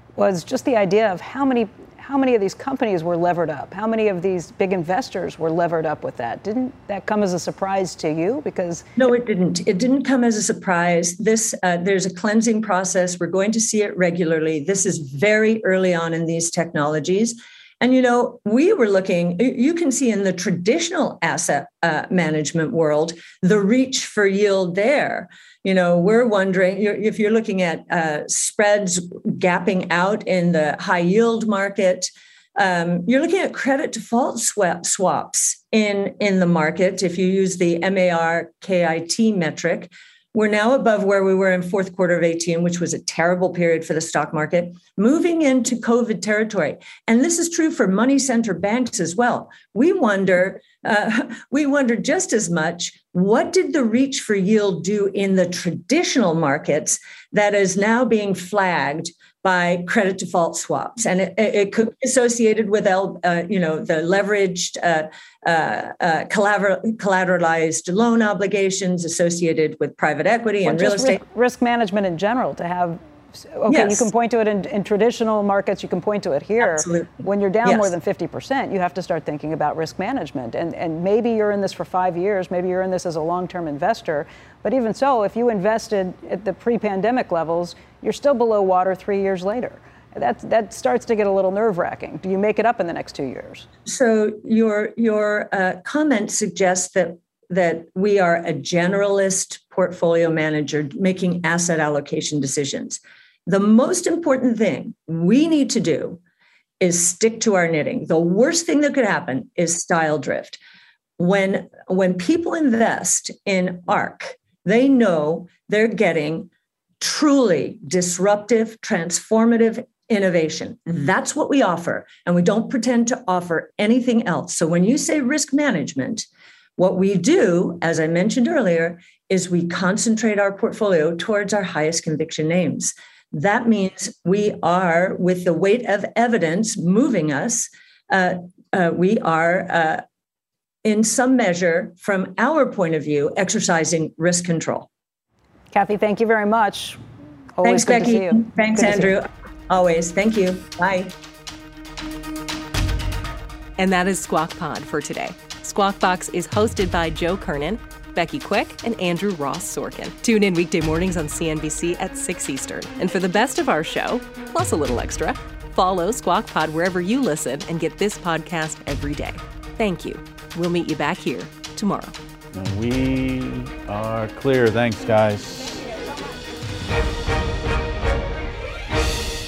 was just the idea of how many how many of these companies were levered up? How many of these big investors were levered up with that? Didn't that come as a surprise to you? Because no, it didn't. It didn't come as a surprise. This uh, there's a cleansing process. We're going to see it regularly. This is very early on in these technologies. And you know, we were looking. You can see in the traditional asset uh, management world the reach for yield there you know we're wondering if you're looking at uh, spreads gapping out in the high yield market um, you're looking at credit default swap swaps in in the market if you use the mar kit metric we're now above where we were in fourth quarter of 18, which was a terrible period for the stock market, moving into COVID territory. And this is true for money center banks as well. We wonder, uh, we wonder just as much what did the reach for yield do in the traditional markets that is now being flagged by credit default swaps, and it, it could be associated with uh, you know the leveraged uh, uh, uh collateralized loan obligations associated with private equity and real estate. risk management in general to have okay, yes. you can point to it in, in, traditional markets, you can point to it here. Absolutely. When you're down yes. more than 50%, you have to start thinking about risk management. And, and maybe you're in this for five years, maybe you're in this as a long term investor. But even so, if you invested at the pre pandemic levels, you're still below water three years later. That, that starts to get a little nerve wracking. Do you make it up in the next two years? So, your, your uh, comment suggests that that we are a generalist portfolio manager making asset allocation decisions. The most important thing we need to do is stick to our knitting. The worst thing that could happen is style drift. When, when people invest in ARK, they know they're getting truly disruptive, transformative innovation. That's what we offer. And we don't pretend to offer anything else. So when you say risk management, what we do, as I mentioned earlier, is we concentrate our portfolio towards our highest conviction names that means we are, with the weight of evidence moving us, uh, uh, we are, uh, in some measure, from our point of view, exercising risk control. Cathie, thank you very much. Always Thanks, Becky. Thanks, good Andrew. Always. Thank you. Bye. And that is Squawk Pod for today. Squawk Box is hosted by Joe Kernan, Becky Quick, and Andrew Ross Sorkin. Tune in weekday mornings on CNBC at 6 Eastern. And for the best of our show, plus a little extra, follow Squawk Pod wherever you listen and get this podcast every day. Thank you. We'll meet you back here tomorrow. We are clear. Thanks, guys.